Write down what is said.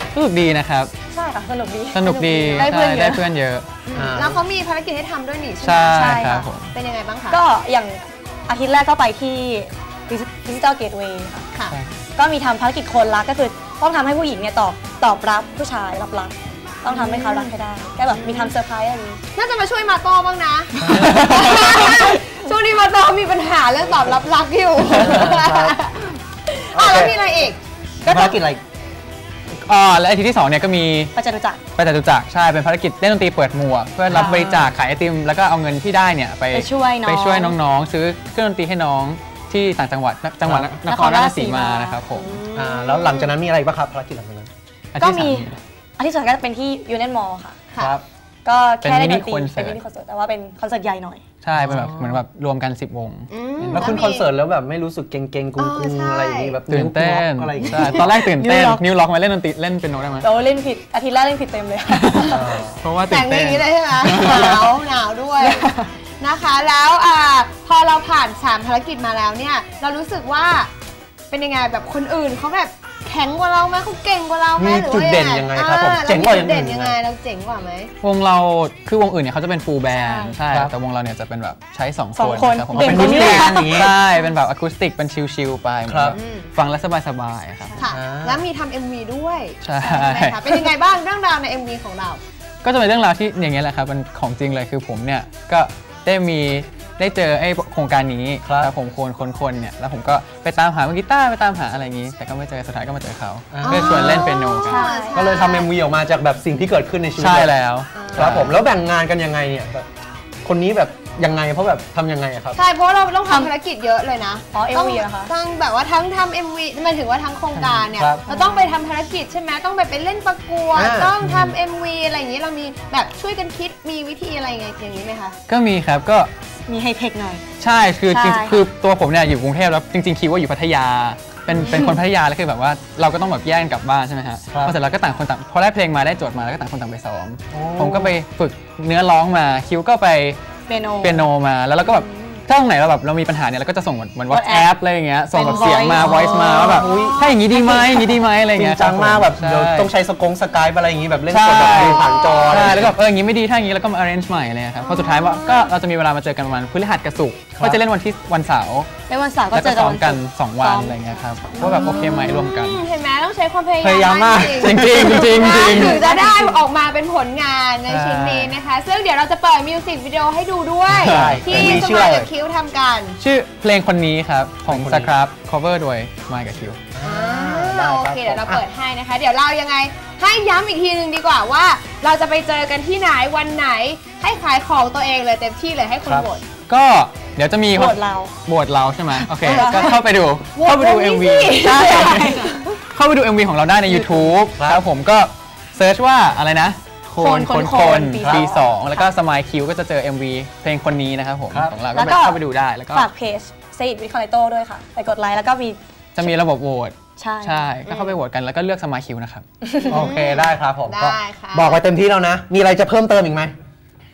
รู้สึกดีนะครับ ใช่ค่ะสนุกดี สนุกดีได้เพื่อนเยอะใช่ได้เพื่อนเยอะอ่าแล้วเขามีภารกิจให้ทำด้วยนี่ใช่ใช่ไหมครับผมเป็นยังไงบ้างคะก็อย่างอาทิตย์แรกก็ไปที่ดิจิ t a ลเกตเวย์ค่ะค่ะ ก็มีทำภารกิจคนรักก็คือต้องทำให้ผู้หญิงเนี่ยตอบตอบรับผู้ชายรับรักต้องทำให้เขารักให้ได้ก็แบบมีทำเซอร์ไพรส์อะไรอย่างนี้น่าจะมาช่วยมาโต้บ้างนะ ช่วงนี้มาโต้มีปัญหาเรื่องตอบรับรักอยู่อะแล้วมีอะไรอีกภารกิจอะไรอ๋อและอาทิตย์ที่สองเนี่ยก็มีไปจตุจักรไปจตุจักรใช่เป็นภารกิจเล่นดนตรีเปิดหมวก เพื่อรับบริจาคขายไอติม แล้วก็เอาเงินที่ได้เนี่ยไปไปช่วยน้องไปช่วยน้องๆ ซื้อเครื่องดนตรีให้น้องที่ต่างจังหวัดจังหวัดครับนครราชสีมานะครับผมอ่าแล้วหลังจากนั้นมีอะไรอีกบ้างครับภารกิจหลังจากนั้นอาก็ทิตย์มีสาอาทิตย์สุดท้ายก็จะเป็นที่ยูเนียนมอลค่ะค่ะครับ ก็แค่ได้เป็นมินิดนตรีคอนเสิร์ตเป็นมินิคอนเสิร์ตแต่ว่าเป็นคอนเสิร์ตใหญ่หน่อย ใช่ เป็นแบบเหมือนแบบรวมกัน 10 วงอืมแล้วขึ้นมีคอนเสิร์ตแล้วแบบไม่รู้สึกเก่งๆกุเออใช่งๆอะไรอย่างงี้แบบตื่นเต้นวอะไรอย่างงี้ใช่ตอนแรกตื่นเต้นนิ้วล็อกนิ้วล็อกมาเล่นดนตรีเล่นเป็นโนได้ไหมเราเล่นผิดอาทิตย์แรกเล่นผิดเต็มเลยอ่าเพราะว่าแต่ตื่งนอย่าเต้นงนี้เลยใช่ไหมหนาวหนาวด้วยนะคะแล้วอ่าพอเราผ่านสามภารกิจมาแล้วเนี่ยเรารู้สึกว่าเป็นยังไงแบบคนอื่นเขาแบบแข็งกว่าเราไหมเขาเก่งกว่าเราไหมมีหรือจุดว่าเด่นยังไงครับผมอ่เจ๋งกว่าอย่างอื่น เด่นยังไงเราเจ๋งกว่าไหม วงเราคือวงอื่นเนี่ยเขาจะเป็นฟูลแบนด์ใช่ใช่ครับแต่วงเราเนี่ยจะเป็นแบบใช้ 2 สองคนคนนะครับผมเด่นเป็นกว่ามินี้นิเลยแบนด์อย่างงี้ ใช่เป็นแบบอะคูสติกเป็นชิลๆไปเหมือนครับแบบฟังแล้วสบายๆอะครับ ค่ะ อ่า แล้วมีทำ MV ด้วยใช่ ไหมคะเป็นยังไงบ้างเรื่องราวใน MV ของเรา ก็จะเป็นเรื่องราวที่อย่างเงี้ยแหละครับเป็นของจริงเลยคือผมเนี่ยก็ได้มี ได้เจอไอ้โครงการนี้ครับแล้วผมคนคนคนเนี่ยแล้วผมก็ไปตามหามือกีตาร์ไปตามหาอะไรอย่างงี้ แต่ก็ไม่เจอสุดท้ายก็มาเจอเขาอ่าก็ชวนเล่นเป็นโนกัน ใช่ ก็เลยทำเอ็มวีออกมาจากแบบสิ่งที่เกิดขึ้นในชีวิตใช่แล้ว ครับผมแล้วแบ่งงานกันยังไงเนี่ยแบบคนนี้แบบยังไงเพราะแบบทำยังไงอะครับ ใช่เพราะว่าเราต้องทำภารกิจเยอะเลยนะอ๋อต้อง MV เหรอคะ ต้องแบบว่าทั้งทำ MV หมายถึงว่าทั้งโครงการเนี่ยครับเราต้องไปทำภารกิจใช่ไหมต้องไปเป็นเล่นประกวดอ่า ต้องทำ MV อะไรอย่างนี้เรามีแบบช่วยกันคิดมีวิธีอะไรไงอย่างนี้ไหมคะ ก็มีครับก็ มีไฮเทคหน่อย ใช่คือจริงใช่ คือตัวผมเนี่ยอยู่กรุงเทพแล้วจริงๆคิดว่าอยู่พัทยา เป็นเป็นคนพัทยาแล้วคือแบบว่าเราก็ต้องแบบแยกกันกลับบ้านใช่ไหมฮะครับพอเสร็จแล้วก็ต่างคนต่างพอได้เพลงมาได้โจทย์มาแล้วก็ต่างคนต่างไปซ้อม โอ้ ผมก็ไปฝึกเนื้อร้องมาคิวก็ไปเปียโน เปียโนมาแล้วเราก็แบบ ถ้าตรงไหนเราแบบเรามีปัญหาเนี่ยเราก็จะส่งเหมือนเหมือน WhatsApp WhatsApp อะไรอย่างเงี้ยส่งแบบเป็นเสียงมา voice voice มาว่าแบบอุ๊ยถ้าอย่างนี้ดีไหมอย่างนี้ดีไหมอะไรจริเงี้งยจังมากแบบใช่เดี๋ยวต้องใช้สกงสกายอะไรอย่างงี้แบบเล่นใช่สดแบบดูผ่านจออะไรใช่แล้วก็แบบเอออย่างนี้ไม่ดีถ้าอย่างนี้แล้วก็มา arrange ใหม่เลยครับเพราะสุดท้ายว่าก็เราจะมีเวลามาเจอกันประมาณพฤหัสกับศุกร์ครับ ก็จะเล่นวันที่วันเสาร์ในวันเสาร์ก็แล้วเจก็อกันซ้อมวันกันศุกร์2วันซ้อมอะไรเงี้ยครับว่าแบบโอเคไหมรวมกันอืมเห็นไหมต้องใช้ความพยายามพยายามมากจจริริงงๆจริงๆจริงๆๆถึงจะได้ออกมาเป็นผลงานในใช่ชิ้นนี้นะคะ ซึ่งเดี๋ยวเราจะเปิดมิวสิกวิดีโอให้ดูด้วย ใช่ที่มีสชื่อมาอะไร ยกับคิวทำกันชื่อเพลงคนนี้ครับของเพลงคนสนี้ครับ cover โดยมายกับคิว ได้โอครับเค เดี๋ยวเราผมเปิดให้นะคะ เดี๋ยวเรายังไงให้ย้ำอีกทีหนึ่งดีกว่าว่า เราจะไปเจอกันที่ไหนวันไหนให้ขายของตัวเองเลยเต็มที่เลยให้คนครับ โหวต ก็เดี๋ยวจะมีโหวตเราโหวตเราใช่ไหมโอเคโหวตก็เข้าไปดูโหวตเข้าไปดูวงนี้ MV สิใช่เข้าไปดู MV ของเราได้ใน YouTube ครับครับผมก็เซิร์ชว่าอะไรนะ คนคนคนปีปีสองแล้วก็สมายคิวก็จะเจอ MV เพลงคนนี้นะครับผมครับของเราแล้ก็วก็เข้าไปดูได้แล้วก็ฝากเพจ Say It with Cornetto ด้วยค่ะ ไปกดไลค์แล้วก็มีจะมีระบบโหวตใช่ใช่ก็เข้าไปโหวตกันแล้วก็เลือกสมายคิวนะครับ โอเคได้ครับผมก็ได้ค่ะบอกไว้เต็มที่แล้วนะ มีอะไรจะเพิ่มเติมอีกไหม